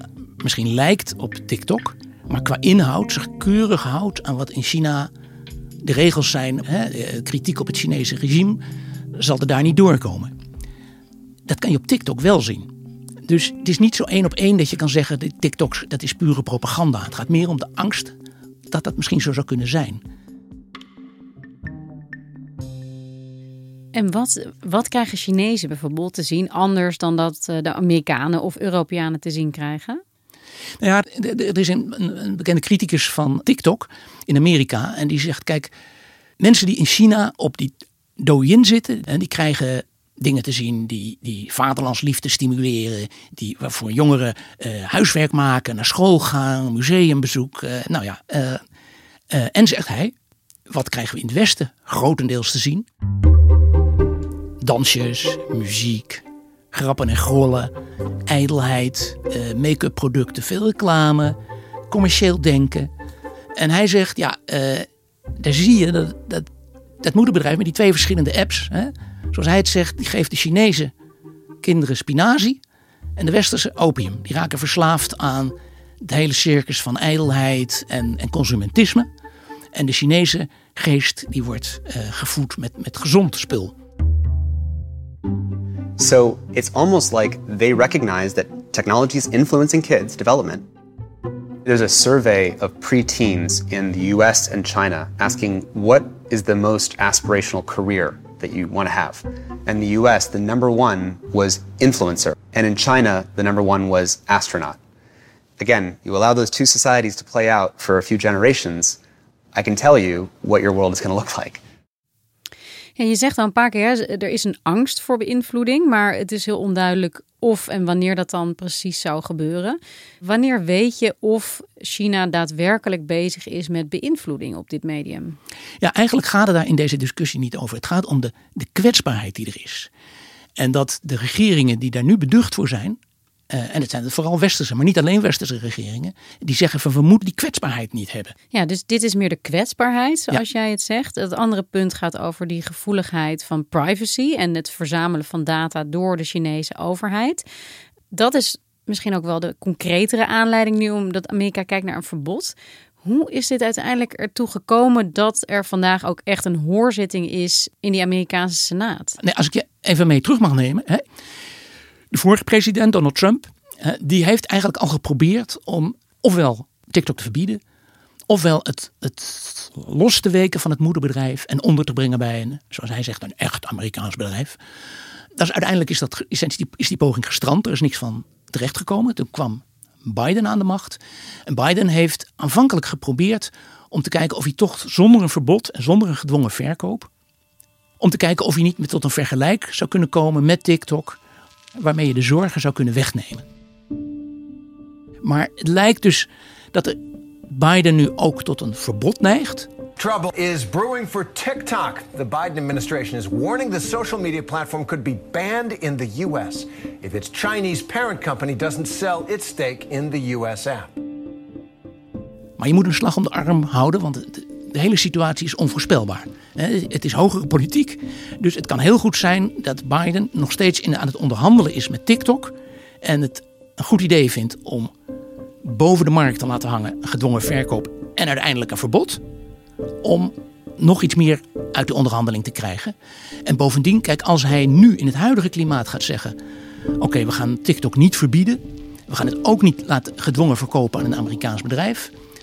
misschien lijkt op TikTok, maar qua inhoud zich keurig houdt aan wat in China de regels zijn. Hè, eh, kritiek op het Chinese regime zal er daar niet doorkomen. Dat kan je op TikTok wel zien. Dus het is niet zo één op één dat je kan zeggen: TikTok dat is pure propaganda. Het gaat meer om de angst dat dat misschien zo zou kunnen zijn. En wat, wat krijgen Chinezen bijvoorbeeld te zien anders dan dat eh, de Amerikanen of Europeanen te zien krijgen? Nou ja, er is een, een, bekende criticus van TikTok in Amerika. En die zegt: kijk, mensen die in China op die Douyin zitten, en die krijgen dingen te zien die, die vaderlandsliefde stimuleren, die waarvoor jongeren uh, huiswerk maken, naar school gaan, museumbezoek. Uh, nou ja, en zegt hij, wat krijgen we in het Westen grotendeels te zien? Dansjes, muziek, grappen en grollen, ijdelheid, make-up producten, veel reclame, commercieel denken. En hij zegt, ja, daar zie je dat, dat, dat moederbedrijf met die twee verschillende apps, hè, zoals hij het zegt, die geeft de Chinese kinderen spinazie en de westerse opium. Die raken verslaafd aan het hele circus van ijdelheid en, en consumentisme. En de Chinese geest die wordt uh, gevoed met, met gezond spul. So it's almost like they recognize that technology is influencing kids' development. There's a survey of preteens in the US and China asking what is the most aspirational career that you want to have. And the US, the number one was influencer. And in China, the number one was astronaut. Again, you allow those two societies to play out for a few generations, I can tell you what your world is going to look like. Ja, je zegt al een paar keer, er is een angst voor beïnvloeding, maar het is heel onduidelijk of en wanneer dat dan precies zou gebeuren. Wanneer weet je of China daadwerkelijk bezig is met beïnvloeding op dit medium? Ja, eigenlijk gaat het daar in deze discussie niet over. Het gaat om de, de kwetsbaarheid die er is. En dat de regeringen die daar nu beducht voor zijn, uh, en het zijn vooral westerse, maar niet alleen westerse regeringen, die zeggen van we moeten die kwetsbaarheid niet hebben. Ja, dus dit is meer de kwetsbaarheid, zoals jij het zegt. Het andere punt gaat over die gevoeligheid van privacy en het verzamelen van data door de Chinese overheid. Dat is misschien ook wel de concretere aanleiding nu omdat Amerika kijkt naar een verbod. Hoe is dit uiteindelijk ertoe gekomen dat er vandaag ook echt een hoorzitting is in die Amerikaanse Senaat? Nee, als ik je even mee terug mag nemen. Hè. De vorige president, Donald Trump, die heeft eigenlijk al geprobeerd om ofwel TikTok te verbieden, ofwel het, het los te weken van het moederbedrijf en onder te brengen bij een, zoals hij zegt, een echt Amerikaans bedrijf. Dat uiteindelijk is, dat, is, die, is die poging gestrand, er is niks van terechtgekomen. Toen kwam Biden aan de macht. En Biden heeft aanvankelijk geprobeerd om te kijken of hij toch zonder een verbod en zonder een gedwongen verkoop, om te kijken of hij niet tot een vergelijk zou kunnen komen met TikTok waarmee je de zorgen zou kunnen wegnemen. Maar het lijkt dus dat Biden nu ook tot een verbod neigt. Trouble is brewing for TikTok. The Biden administration is warning the social media platform could be banned in the US if its Chinese parent company doesn't sell its stake in the US app. Maar je moet een slag om de arm houden, want de hele situatie is onvoorspelbaar. Het is hogere politiek, dus het kan heel goed zijn dat Biden nog steeds aan het onderhandelen is met TikTok. En het een goed idee vindt om boven de markt te laten hangen gedwongen verkoop en uiteindelijk een verbod. Om nog iets meer uit de onderhandeling te krijgen. En bovendien, kijk, als hij nu in het huidige klimaat gaat zeggen: Oké, we gaan TikTok niet verbieden. We gaan het ook niet laten gedwongen verkopen aan een Amerikaans bedrijf